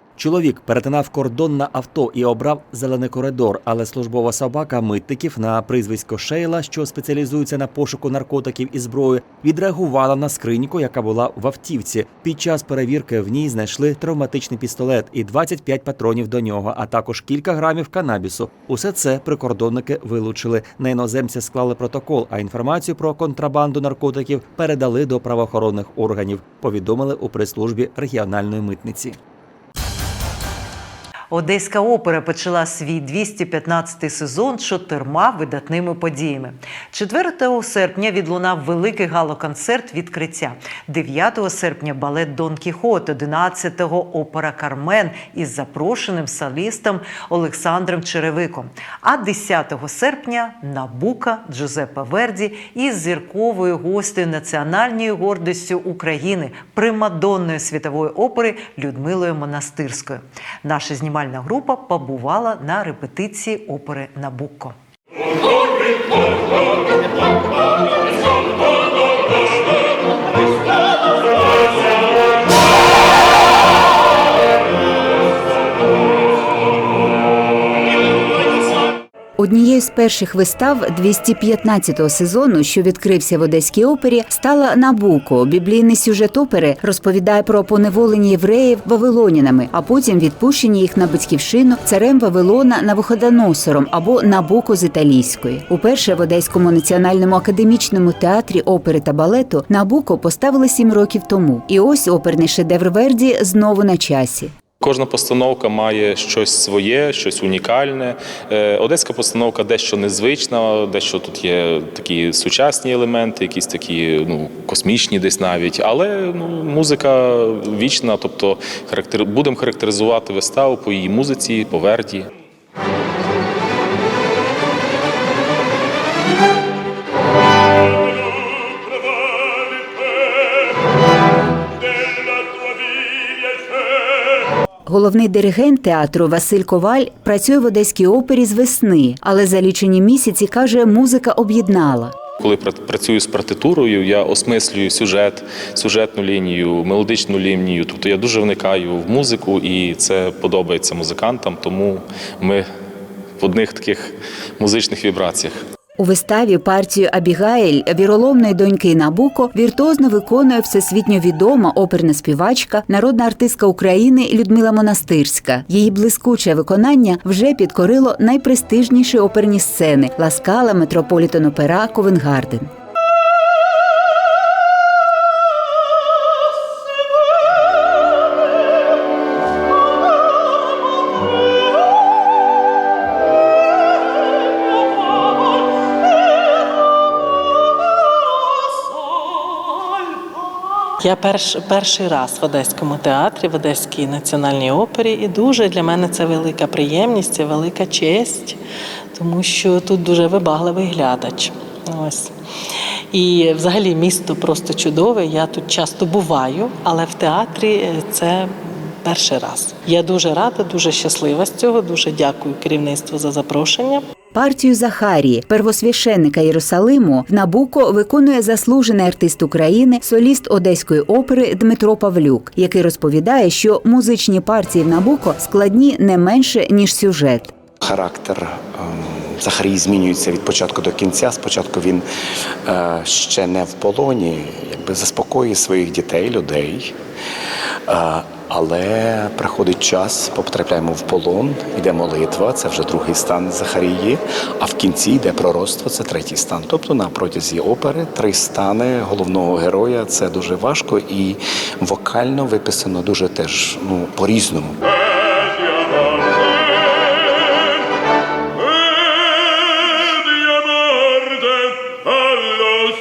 Чоловік перетинав кордон на авто і обрав зелений коридор, але службова собака митників на прізвисько Шейла, що спеціалізується на пошуку наркотиків і зброї, відреагувала на скриньку, яка була в автівці. Під час перевірки в ній знайшли травматичний пістолет і 25 патронів до нього, а також кілька грамів канабісу. Усе це прикордонники вилучили. На іноземця склали протокол, а інформацію про контрабанду наркотиків передали до правоохоронних органів. Повідомили у прес-службі регіональної митниці. Одеська опера почала свій 215-й сезон чотирма видатними подіями. 4 серпня відлунав великий галоконцерт відкриття. 9 серпня балет Дон Кіхот, 11-го опера Кармен із запрошеним солістом Олександром Черевиком. А 10 серпня Набука Джузеппе Верді із зірковою гостею національною гордістю України, примадонною світової опери Людмилою Монастирською. Наша знімальна група побувала на репетиції опери Набукко. Однією з перших вистав 215-го сезону, що відкрився в Одеській опері, стала Набуко. Біблійний сюжет опери розповідає про поневолення євреїв вавилонянами, а потім відпущення їх на батьківщину царем Вавилона Навуходоносором або Набуко з італійської. Уперше в Одеському національному академічному театрі опери та балету Набуко поставили сім років тому. І ось оперний шедевр Верді знову на часі. Кожна постановка має щось своє, щось унікальне. Е, Одеська постановка дещо незвична, дещо тут є такі сучасні елементи, якісь такі ну, космічні десь навіть. Але ну, музика вічна, тобто характер... будемо характеризувати виставу по її музиці, по верді. Головний диригент театру Василь Коваль працює в Одеській опері з весни, але за лічені місяці каже, музика об'єднала. Коли пра- працюю з партитурою, я осмислюю сюжет, сюжетну лінію, мелодичну лінію. Тобто я дуже вникаю в музику, і це подобається музикантам, тому ми в одних таких музичних вібраціях. У виставі партію Абігаїль віроломної доньки Набуко віртуозно виконує всесвітньо відома оперна співачка, народна артистка України Людмила Монастирська. Її блискуче виконання вже підкорило найпрестижніші оперні сцени Ласкала, Метрополітен Опера, Ковенгарден. Я перш, перший раз в Одеському театрі, в Одеській національній опері, і дуже для мене це велика приємність, це велика честь, тому що тут дуже вибагливий глядач. Ось. І взагалі місто просто чудове. Я тут часто буваю, але в театрі е, це перший раз. Я дуже рада, дуже щаслива з цього. Дуже дякую керівництву за запрошення. Партію Захарії, первосвященника Єрусалиму, Набуко виконує заслужений артист України, соліст Одеської опери Дмитро Павлюк, який розповідає, що музичні партії в Набуко складні не менше ніж сюжет. Характер ем, Захарії змінюється від початку до кінця. Спочатку він е, ще не в полоні, якби заспокоює своїх дітей, людей. Але приходить час, потрапляємо в полон, йде молитва, це вже другий стан Захарії, а в кінці йде пророцтво, це третій стан. Тобто на протязі опери три стани головного героя це дуже важко і вокально виписано дуже теж ну, по-різному.